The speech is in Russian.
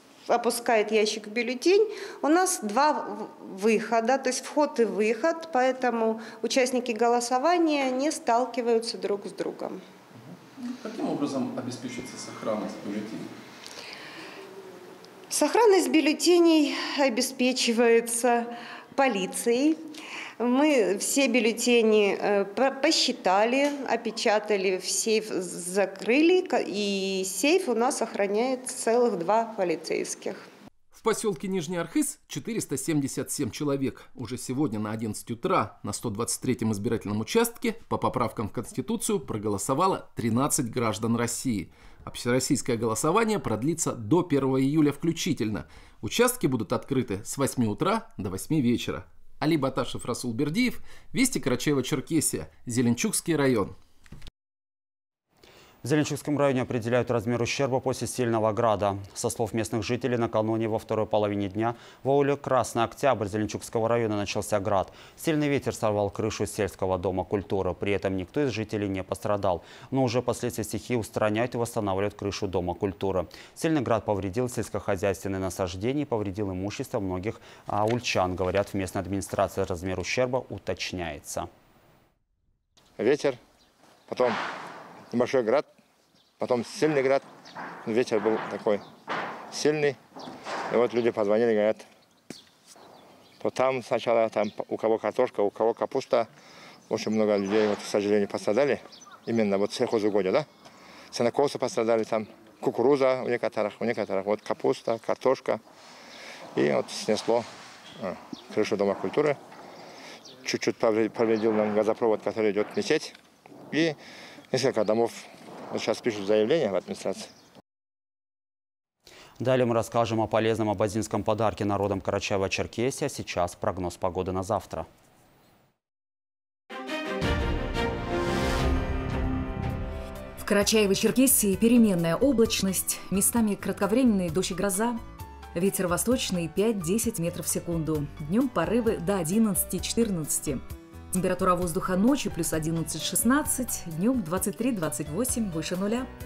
опускает ящик в бюллетень, у нас два выхода, то есть вход и выход, поэтому участники голосования не сталкиваются друг с другом. Каким образом обеспечится сохранность бюллетеней? Сохранность бюллетеней обеспечивается полицией. Мы все бюллетени э, посчитали, опечатали, в сейф закрыли, и сейф у нас охраняет целых два полицейских. В поселке Нижний Архыз 477 человек. Уже сегодня на 11 утра на 123-м избирательном участке по поправкам в Конституцию проголосовало 13 граждан России. Всероссийское голосование продлится до 1 июля включительно. Участки будут открыты с 8 утра до 8 вечера. Али Баташев, Расул Бердиев, Вести Карачаева-Черкесия, Зеленчукский район. В Зеленчукском районе определяют размер ущерба после сильного града. Со слов местных жителей, накануне во второй половине дня в ауле Красный Октябрь Зеленчукского района начался град. Сильный ветер сорвал крышу сельского дома культуры. При этом никто из жителей не пострадал. Но уже последствия стихии устраняют и восстанавливают крышу дома культуры. Сильный град повредил сельскохозяйственные насаждения и повредил имущество многих аульчан. Говорят, в местной администрации размер ущерба уточняется. Ветер, потом небольшой град, потом сильный град. Ветер был такой сильный. И вот люди позвонили, говорят, то там сначала там у кого картошка, у кого капуста. Очень много людей, вот, к сожалению, пострадали. Именно вот сельхозугодие, да? Сенокосы пострадали, там кукуруза у некоторых, у некоторых вот капуста, картошка. И вот снесло а, крышу Дома культуры. Чуть-чуть повредил нам газопровод, который идет в Месеть. И Несколько домов сейчас пишут заявление в администрации. Далее мы расскажем о полезном абазинском подарке народам Карачаева-Черкесия. Сейчас прогноз погоды на завтра. В Карачаево-Черкесии переменная облачность, местами кратковременные дождь и гроза. Ветер восточный 5-10 метров в секунду. Днем порывы до 11-14. Температура воздуха ночью плюс 11-16, днем 23-28, выше нуля.